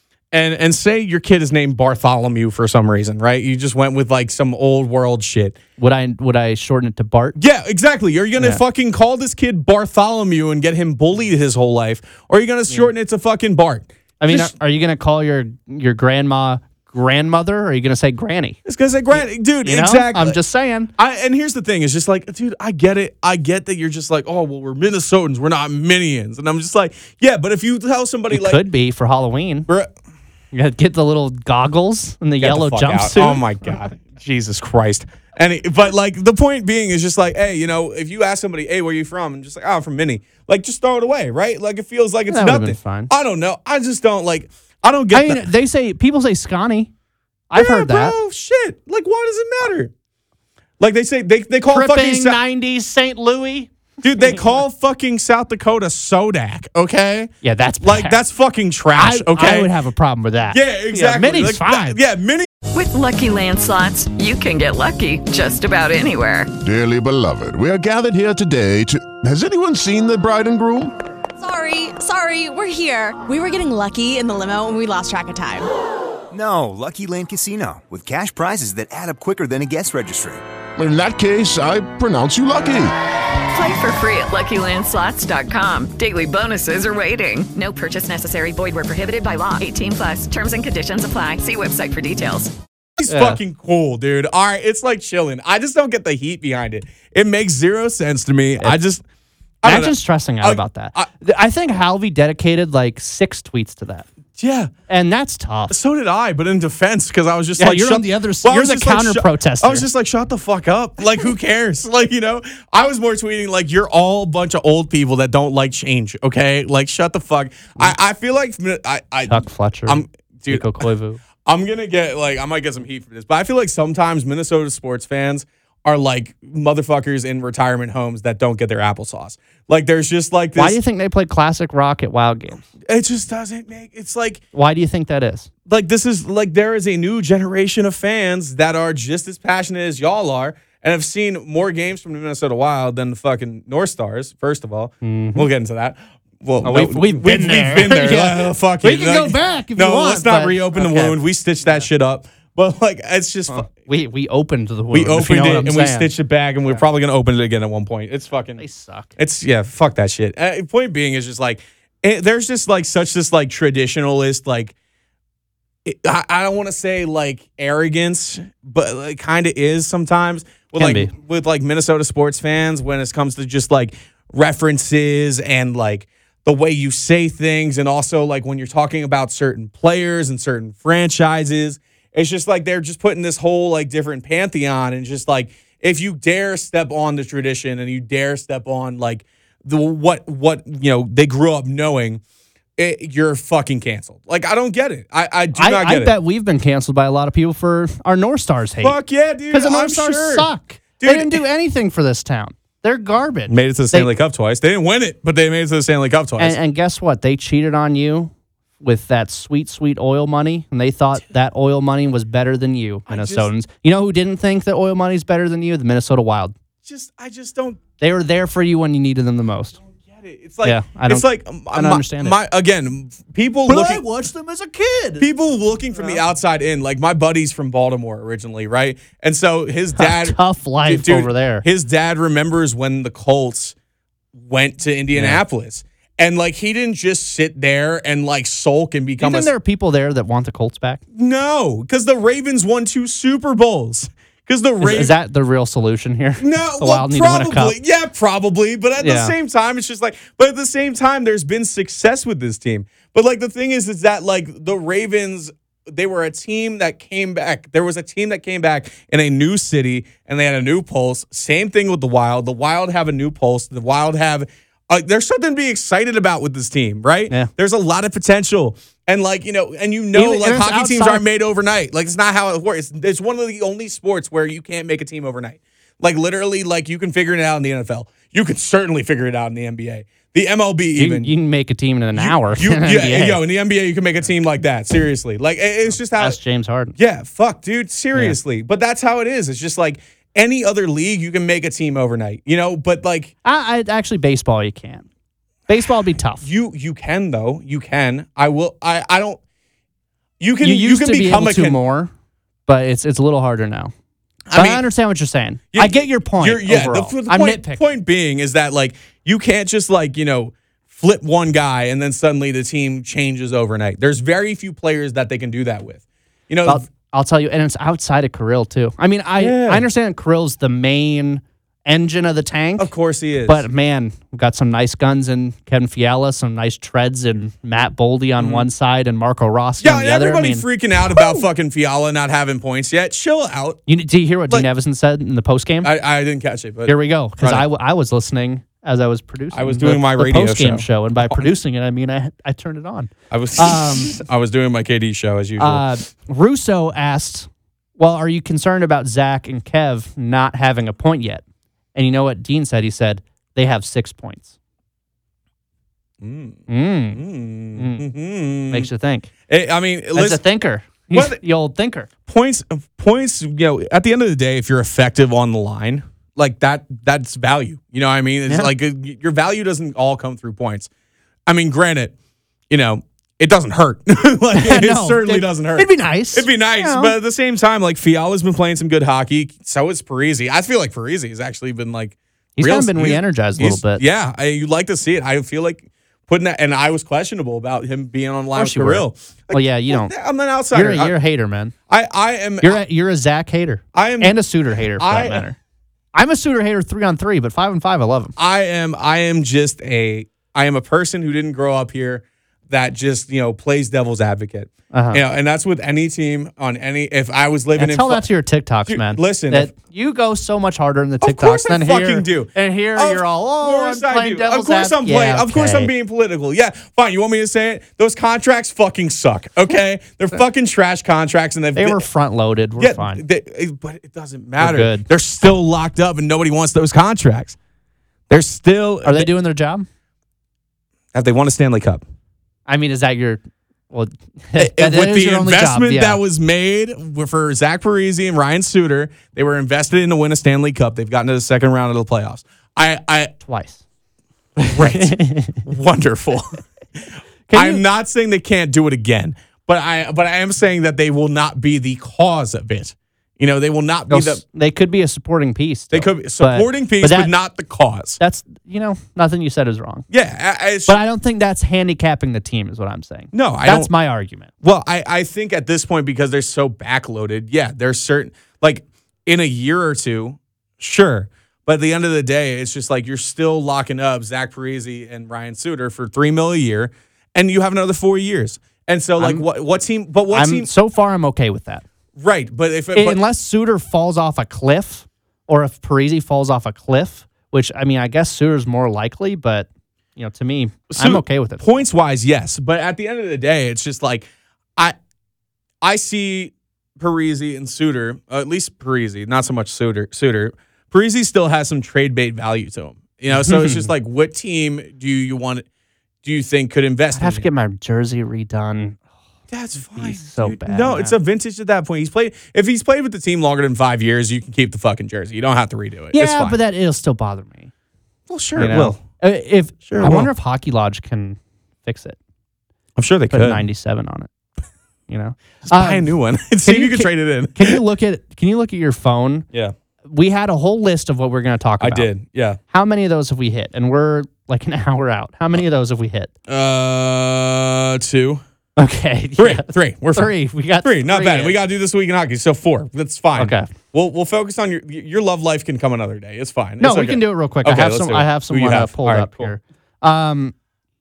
and and say your kid is named Bartholomew for some reason, right? You just went with like some old world shit. would I? Would I shorten it to Bart? Yeah, exactly. You're gonna fucking call this kid Bartholomew and get him bullied his whole life, or you're gonna shorten it to fucking Bart. I mean, Just- are, are you gonna call your your grandma grandmother? Or are you gonna say granny? It's gonna say, "Grant, dude, You know? exactly." I'm just saying. I, and here's the thing: it's just like, dude, I get it. I get that you're just like, oh, well, we're Minnesotans, we're not Minions, and I'm just like, yeah. But if you tell somebody It like, could be for Halloween. "Bruh, You gotta get the little goggles and the get the yellow fuck out." jumpsuit. oh my god, Jesus Christ. And it- but like the point being is just like, hey, you know, if you ask somebody, hey, where you from, and just like, oh, I'm from Mini, like just throw it away, right? Like it feels like it's That would've nothing. been fine. I don't know. I just don't like. I don't get. I mean, that. they say people say Scotty. I've Yeah, heard that. Bro, shit. Like, why does it matter? Like they say, they they call fucking. Tripping Sa- '90s St. Louis. Dude, they call fucking South Dakota Sodak, okay? Yeah, that's Like, bad. that's fucking trash, I, okay? I would have a problem with that. yeah, exactly. Minnie's Like, that- fine. yeah, Minnie. With Lucky Land slots, you can get lucky just about anywhere. Dearly beloved, we are gathered here today to. Has anyone seen the bride and groom? Sorry, sorry, we're here. We were getting lucky in the limo and we lost track of time. No, Lucky Land Casino with cash prizes that add up quicker than a guest registry. In that case, I pronounce you lucky. Play for free at LuckyLandSlots.com. Daily bonuses are waiting. No purchase necessary. Void were prohibited by law. 18 plus. Terms and conditions apply. See website for details. He's fucking cool, dude. All right, it's like chilling. I just don't get the heat behind it. It makes zero sense to me. I just. I don't Imagine know. stressing out I- about that. I- I, I think Halvey dedicated like six tweets to that, Yeah. and that's tough. So did I, but in defense, because I was just Yeah, like, you're shut- on the other s- I you're was the just like, shut- counter-protester. I was just like, shut the fuck up. Like, who cares? like, you know, I was more tweeting like, you're all a bunch of old people that don't like change. Okay, like, shut the fuck. Mm. I, I feel like I, I Chuck Fletcher, I'm- dude, Nico Koivu. I'm gonna get like I might get some heat for this, but I feel like sometimes Minnesota sports fans are like motherfuckers in retirement homes that don't get their applesauce. Like, there's just like this. Why do you think they play classic rock at Wild games? it just doesn't make. It's like. Why do you think that is? like this is like there is a new generation of fans that are just as passionate as y'all are and have seen more games from the Minnesota Wild than the fucking North Stars. First of all, we'll get into that. Well, Mm-hmm. Oh, we've- we've been there. We've been there. Yeah. Well, fuck We it. can go back if no, you want, let's not but- reopen the okay. wound. We stitched that shit up. But like, it's just fu- We we opened the we wound, opened if you know it what I'm and we saying. stitched it back, and we're probably gonna open it again at one point. It's fucking. They suck. It's yeah, fuck that shit. Uh, point being is just like it, there's just like such this like traditionalist like it, I, I don't want to say like arrogance, but like, kind of is sometimes with like Can be. with like Minnesota sports fans when it comes to just like references and like the way you say things and also like when you're talking about certain players and certain franchises it's just like they're just putting this whole like different pantheon and just like if you dare step on the tradition and you dare step on like the what what you know they grew up knowing it, you're fucking canceled. Like I don't get it. I, I do I, not get I it. bet we've been canceled by a lot of people for our North Stars hate. Fuck yeah, dude. Because the North I'm Stars sure. suck. Dude, they didn't do anything for this town. They're garbage. Made it to the Stanley Cup twice. They didn't win it, but they made it to the Stanley Cup twice. And, and guess what? They cheated on you with that sweet, sweet oil money, and they thought that oil money was better than you, Minnesotans. you know who didn't think that oil money's better than you? The Minnesota Wild. just I just don't They were there for you when you needed them the most. It's like Yeah, I it's don't- like um, I don't my, understand it. my again people But I looking watched them as a kid. People looking from the outside in, like my buddy's from Baltimore originally, right? And so his dad tough life over there. His dad remembers when the Colts went to Indianapolis. And like he didn't just sit there and like sulk and Do you become a think there are people there that want the Colts back? No, because the Ravens won two Super Bowls. Because the Is, Ravens is that the real solution here? no, the well, Wild need probably. to win a cup. Yeah, probably. But at the Yeah. same time, it's just like, but at the same time, there's been success with this team. But like the thing is, is that like the Ravens, they were a team that came back. There was a team that came back in a new city and they had a new pulse. Same thing with the Wild. The Wild have a new pulse. The Wild have. Uh, there's something to be excited about with this team, right? Yeah. There's a lot of potential. And like, you know, and you know, Even- like and it's hockey teams outside- aren't made overnight. Like it's not how it works. It's, it's one of the only sports where you can't make a team overnight. Like literally, like you can figure it out in the NFL. You can certainly figure it out in the NBA. The MLB You, even. you can make a team in an hour. You- in the yeah, NBA. yo, in the NBA, you can make a team like that. Seriously, like it- it's just how. That's James Harden. Yeah, fuck, dude. Seriously, but that's how it is. It's just like any other league, you can make a team overnight. You know, but like I, I actually baseball you can. Baseball would be tough. you, you can though. You can. I will. I. I don't. You can. you You, used can to be become able a to con- more, but it's it's a little harder now. I But I, mean- understand what you're saying. You- I get your point. You're- yeah, the, overall. f- the I'm point, nitpicking. point being is that like you can't just like you know flip one guy and then suddenly the team changes overnight. There's very few players that they can do that with. You know, I'll, I'll tell you, and it's outside of Kirill too. I mean, I Yeah. I understand Kirill's the main engine of the tank. of course he is. But man, we've got some nice guns in Kevin Fiala, some nice treads in Matt Boldy on one side and Marco Mm-hmm. Rossi yeah, on and the other. I everybody mean, freaking out about fucking Fiala not having points yet. Chill out. you, do you hear what like- Dean Evison said in the post game? I, I didn't catch it, but Here we go. Because Right. I, w- I was listening as I was producing. I was the- doing my the radio post-game show. Oh. show, and by producing it, I mean I I turned it on. I was Um, I was doing my KD show as usual. Uh, Russo asked, "Well, are you concerned about Zach and Kev not having a point yet?" And you know what Dean said? He said they have six points. Mm. Mm. Mm. Makes you think. Eh, I mean, As a listen, thinker, Well, the- the old thinker. points points you know at the end of the day if you're effective on the line like that that's value you know what i mean it's Yeah. like uh, y- your value doesn't all come through points i mean granted you know it doesn't hurt like it No, certainly it- doesn't hurt it'd be nice. it'd be nice You know. but at the same time like fiala's been playing some good hockey so is parisi i feel like parisi has actually been like He's real- kinda been re-energized a little he's- bit. yeah I, you like to see it i feel like putting that and i was questionable about him being on live course you were. grill Well, yeah, you don't. i'm an outsider You're a, I- you're a hater, man. I, I am You're a, you're a Zach hater. I am- and a suitor hater for I- that matter. I'm a suitor hater three on three, but five on five, I love him. I am I am just a I am a person who didn't grow up here that just you know plays devil's advocate. Uh-huh. You know, and that's with any team on any. If I was living And in tell Fl- that to your TikToks, Dude, man. listen, that if- you go so much harder in the of course TikToks than I here. fucking do. And here Of you're all, oh, I'm course I playing do. devil's Of course I'm advocate." playing. Yeah, Of course I'm okay. being political. Yeah, fine. You want me to say it? Those contracts fucking suck. Okay, they're fucking trash contracts, and they've They were front loaded. We're fine. they- it- but it doesn't matter. good. They're still locked up, and nobody wants those contracts. They're still. Are they doing their job? Have they won a Stanley Cup? I mean, is that your well? And that- that Eh, with is the your only job, investment yeah. that was made for Zach Parisi and Ryan Suter, they were invested in to win a Stanley Cup. They've gotten to the second round of the playoffs. I, I, twice. right, wonderful. Can I'm you- not saying they can't do it again, but I, but I am saying that they will not be the cause of it. You know, they will not be They'll the. s- they could be a supporting piece. They still, could be but- supporting piece, but, but, that- not the cause. That's you know nothing you said is wrong, Yeah, I, I, it's but I don't think that's handicapping the team. Is what I'm saying. No, I that's don't- my argument. Well, I, I think at this point because they're so backloaded, yeah, there's certain like in a year or two, sure. But at the end of the day, it's just like you're still locking up Zach Parisi and Ryan Suter for three mil a year, and you have another four years. And so like what what team? But what I'm team? so far I'm okay with that, Right, but if I- but, unless Suter falls off a cliff, or if Parisi falls off a cliff, which I mean I guess Suter's more likely, but you know, to me, So, I'm okay with it. Points wise, yes, but at the end of the day, it's just like I I see Parisi and Suter, uh, at least Parisi, not so much Suter. Suter, Parisi still has some trade bait value to him, you know. So it's just like, what team do you want? Do you think could invest? I'd have in to him? get my jersey redone. That's fine. So bad. No, it's a vintage at that point. He's played. If he's played with the team longer than five years, you can keep the fucking jersey. You don't have to redo it. It's yeah, fine. but that it'll still bother me. well, sure, you it know? will. Uh, If Sure it I will. wonder if Hockey Lodge can fix it. I'm sure they Put could. 97 on it. You know, Just buy a new one. See if you can trade it in. Can you look at Can you look at your phone? Yeah, We had a whole list of what we're going to talk I about. did. Yeah. How many of those have we hit? And we're like an hour out. How many of those have we hit? Uh, two. Okay, three, yeah. three. We're fine. Three. We got three. Not three bad. in. We got to do this week in hockey. So four. That's fine. Okay. We'll we'll focus on your your love life can come another day. It's fine. No, It's we okay. can do it real quick. I Okay, have let's some. do it. I have some Who you uh, have? pulled All right, up cool. here. Um,